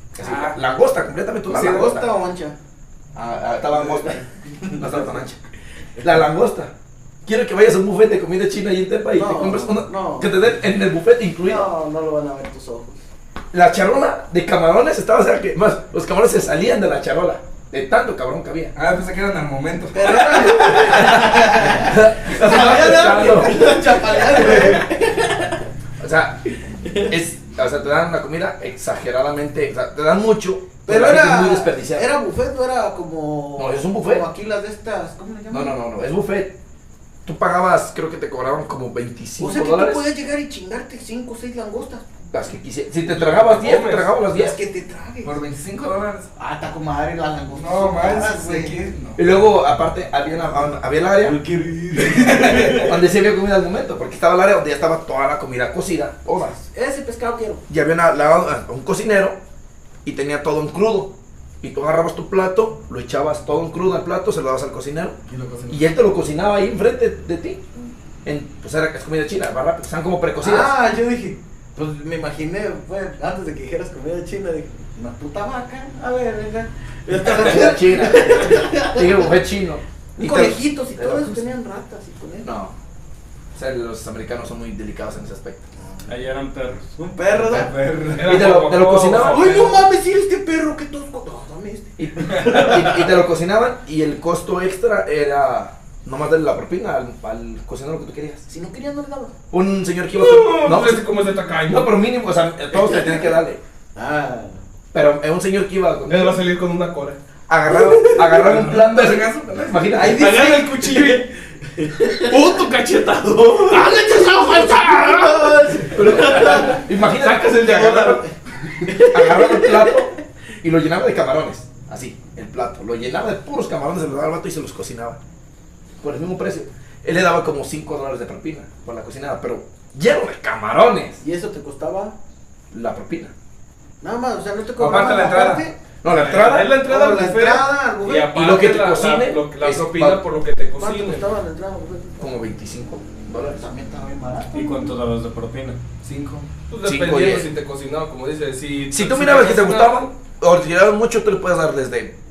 Así, Ah. la- langosta, completamente una ¿Se langosta. gusta o ancha? Ah, ah, estaba angosta. No estaba tan ancha. La langosta. Quiero que vayas a un buffet de comida china y en Tepa y No, te compres una. no. Que te den en el buffet incluido. No, no lo van a ver tus ojos. La charola de camarones estaba, o sea, que más, los camarones se salían de la charola. De tanto cabrón que había. Ah, pensé que eran al momento. Pero era chapalear, güey. O sea, es, o sea, te dan una comida exageradamente, o sea, te dan mucho, Pero pero la gente es era. muy desperdiciada. Era buffet, no era como. No, es un buffet. Como aquí las de estas. ¿Cómo le No, llaman? no, no, no, es buffet. Tú pagabas, creo que te cobraban como 25 O sea que tú dólares. podías llegar y chingarte 5 o 6 langostas. Las que quise. Si te tragabas 10, te Comes. tragabas las Las 10. que te tragues. Por 25 dólares. Ah, Ah, está con madre la langosta. Ah, No, más, más, güey. ¿qué? No. Y luego, aparte, había, la- había el área donde se había comida al momento, porque estaba el área donde ya estaba toda la comida cocida, todas. Ese pescado quiero. y había una- la- un cocinero y tenía todo en crudo. Y tú agarrabas tu plato, lo echabas todo en crudo al plato, se lo dabas al cocinero. Y lo cociné. Y él te lo cocinaba ahí enfrente de ti. En, pues era es comida china, ¿verdad? Porque están como precocidas. Ah, yo dije, pues me imaginé, pues, antes de que dijeras comida china, dije, una puta vaca, a ver, venga. Y hasta- comida china. Dije, buffet chino. Y te- conejitos y te todo lo- eso tenían ratas y con eso. No. O sea, los americanos son muy delicados en ese aspecto. Allá eran perros. Un perro, La ¿no? perra. Y te lo- te lo cocinaba. Ay, no mames, sí, este perro que tosco. No, dame este. Y, y- y te lo cocinaban y el costo extra era nomás darle la propina al, al cocinero que tú querías. Si no querían, no le daba. Un señor que iba No, con- no, pues como es de tacaño. No, pero mínimo, o sea, a todos te tienen que darle. Ah. Pero es un señor que iba con. Él va a salir con una cora. Agarraba, agarraba un plan de. Imagina, ahí dice. Agarra el cuchillo y... ¡Puto cachetado! Imagina, Sacas el de agarrar. agarraba el plato y lo llenaba de camarones. Así, el plato. Lo llenaba de puros camarones, se los daba al vato y se los cocinaba. Por el mismo precio. Él le daba como 5 dólares de propina por la cocinada, pero lleno de camarones Y eso te costaba la propina. nada más, o sea, no te cobraban Aparte la entrada. parte, No, la Es entrada. la entrada o al la buffet. entrada, al Y buffet. aparte lo que te la, cocine la, lo- la es propina pa- por lo que te Pues ¿Cuánto cocine. costaba la entrada al buffet? Como 25 dólares. También estaba bien barato. ¿Y cuánto dabas de propina? 5. Pues Cinco, dependiendo diez. si te cocinaba, como dices. Si, Si tú mirabas que te cocinaba- gustaban o te llegaban mucho, tú le puedes dar desde